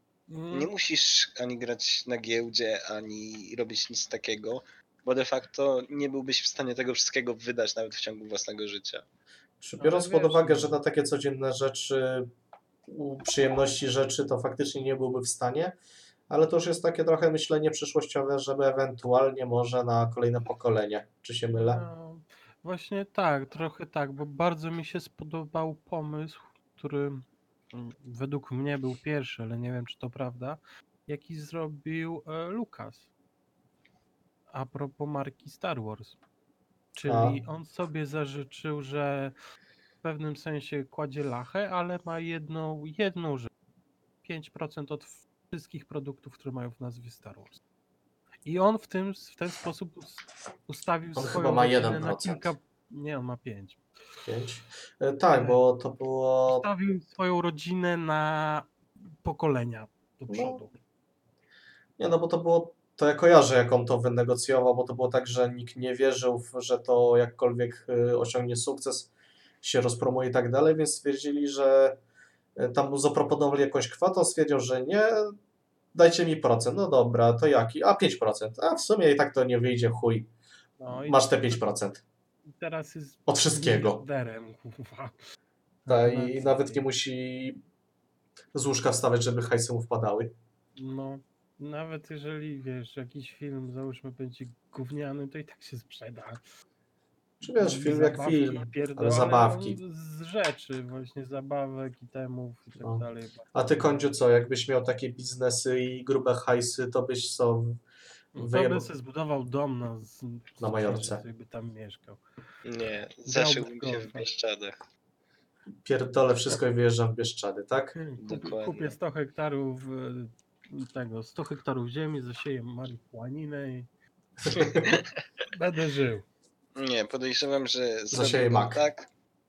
nie musisz ani grać na giełdzie, ani robić nic takiego, bo de facto nie byłbyś w stanie tego wszystkiego wydać nawet w ciągu własnego życia. Czy biorąc pod wiesz, uwagę, no. że na takie codzienne rzeczy, przyjemności rzeczy, to faktycznie nie byłby w stanie, ale to już jest takie trochę myślenie przyszłościowe, żeby ewentualnie może na kolejne pokolenie. Czy się mylę? No, właśnie tak, trochę tak, bo bardzo mi się spodobał pomysł, który według mnie był pierwszy, ale nie wiem, czy to prawda, jaki zrobił e, Lucas. A propos marki Star Wars. Czyli on sobie zażyczył, że w pewnym sensie kładzie lachę, ale ma jedną, jedną rzecz. 5% od wszystkich produktów, które mają w nazwie Star Wars. I on w, tym, w ten sposób us- ustawił On swoją chyba ma rodzinę na 1%. kilka... Nie, on ma 5. Pięć? E, Tak, bo to było Ustawił swoją rodzinę na pokolenia do No. przodu. Nie, no bo to było, to ja kojarzę, jak on to wynegocjował, bo to było tak, że nikt nie wierzył, w- że to jakkolwiek y, osiągnie sukces, się rozpromuje i tak dalej, więc stwierdzili, że y, tam mu zaproponowali jakąś kwotę, on stwierdził, że nie, dajcie mi procent, no dobra, to jaki? A 5%, a w sumie i tak to nie wyjdzie, chuj, No i masz te 5% teraz jest od wszystkiego. miliarderem, kurwa. Ta, No, I nawet nie musi z łóżka wstawać, żeby hajsy mu wpadały. No, nawet jeżeli, wiesz, jakiś film, załóżmy, będzie gówniany, to i tak się sprzeda. Czy wiesz, film jak Zabawki film, pierdolone, ale zabawki. no, Z rzeczy, właśnie zabawek, itemów i tak No. dalej. A ty, Kądziu, co, jakbyś miał takie biznesy i grube hajsy, to byś co, wyjeb... sobie zbudował dom na, z, Na Majorce. Żeby tam mieszkał. Nie, zaszyłbym się w. Bieszczadach. pierdolę wszystko i wyjeżdżam w Bieszczady, tak? Kup, kupię 100 hektarów e, tego, 100 hektarów ziemi, zasieję marihuaninę i będę żył. Nie, podejrzewam, że zrobiłbym mak. tak.